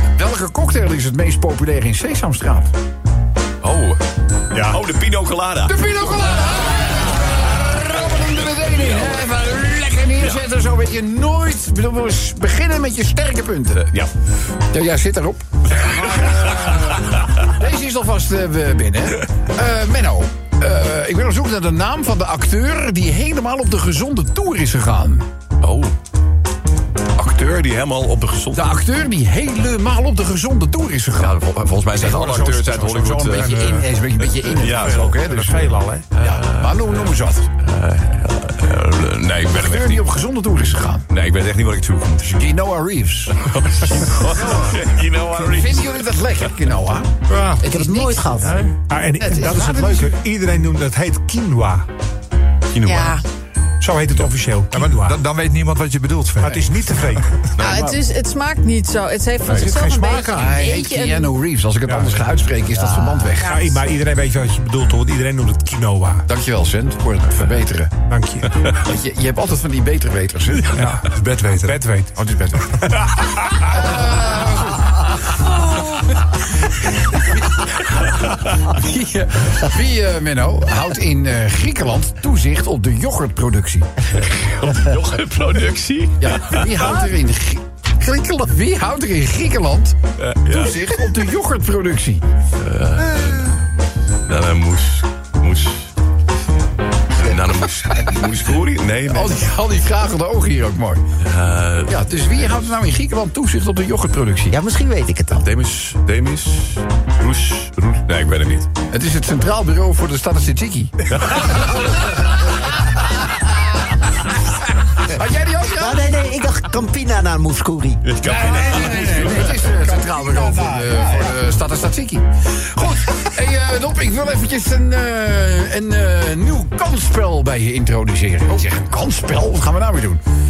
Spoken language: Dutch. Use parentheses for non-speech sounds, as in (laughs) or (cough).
Welke cocktail is het meest populair in Sesamstraat? Oh. Ja. Oh, de Pino Colada. De Pino Colada. Rammen hem er meteen in. Even lekker neerzetten, zo weet je nooit. Ik bedoel, we beginnen met je sterke punten. Ja. Ja, jij zit erop. (laughs) Deze is alvast eh, we- binnen. Eh, Menno, eh, ik ben op zoek naar de naam van de acteur... die helemaal op de gezonde toer is gegaan. Oh. Acteur die helemaal op de gezond. De acteur die helemaal op de gezonde toer is gegaan. Ja, vol- volgens mij zijn alle acteurs uit Hollywood... Zo'n eh, beetje in, is een beetje, beetje in. Ja, het zo. ook, hè? Dus, Veelal, hè? ja. Maar noem, noem eens wat. eh, nee, ik ben het Acteur echt die niet. op gezonde toer is gegaan. Nee, ik ben echt niet wat (laughs) ik zoek. Quinoa Reeves. you know what I mean? Vinden jullie dat lekker, quinoa? Ik heb het nooit gehad. Ah, en Het is dat is het waar, leuke. Iedereen noemt het heet quinoa. Quinoa. Ja. Zo heet het officieel. Quinoa. dan, dan weet niemand wat je bedoelt, Fred. Maar het is niet te (laughs) vreten. Nou, het, is, het smaakt niet zo. Het heeft van zit geen zichzelf een smaak beetje, aan. Hij een heet beetje een- Keanu Reeves. Als ik het anders ga uitspreken, is dat verband weg. Ja, i- Nou, maar iedereen weet wat je bedoelt, hoor. want Iedereen noemt het quinoa. Dankjewel, Sint, voor het verbeteren. Dank (laughs) je. Want je, je hebt altijd van die beterweters, hè? Ja. Bedweten. Bedweten. dus Oh, dit is best wel. (laughs) Wie, eh, wie eh, Menno, houdt in eh, Griekenland toezicht op de yoghurtproductie? Productie. Ja, wie houdt er in Grie- Griekenland? Wie houdt er in Griekenland toezicht op de yoghurtproductie? Dan een moes. Moes. Dan een moes. Moes Koeri? Nee, nee. Al die, al die vragende ogen hier ook mooi. Ja, dus wie houdt er nou in Griekenland toezicht op de yoghurtproductie? Ja, misschien weet ik het dan. Demis. Demis. Roes. Roes. Nee, ik ben het niet. Het is het Centraal Bureau voor de Statistici. Had jij die ook? Ja? Nou, nee, nee, ik dacht Campina naar Mouskouri. Ik kan geen Nee, nee, nee, nee, Het is eh, het Centraal Bureau voor de, voor de Statistici. Goed, hey, eh, Dop, ik wil eventjes een, eh, een eh, nieuw kansspel bij je introduceren. Ik zeg, een kansspel? Wat gaan we nou weer doen?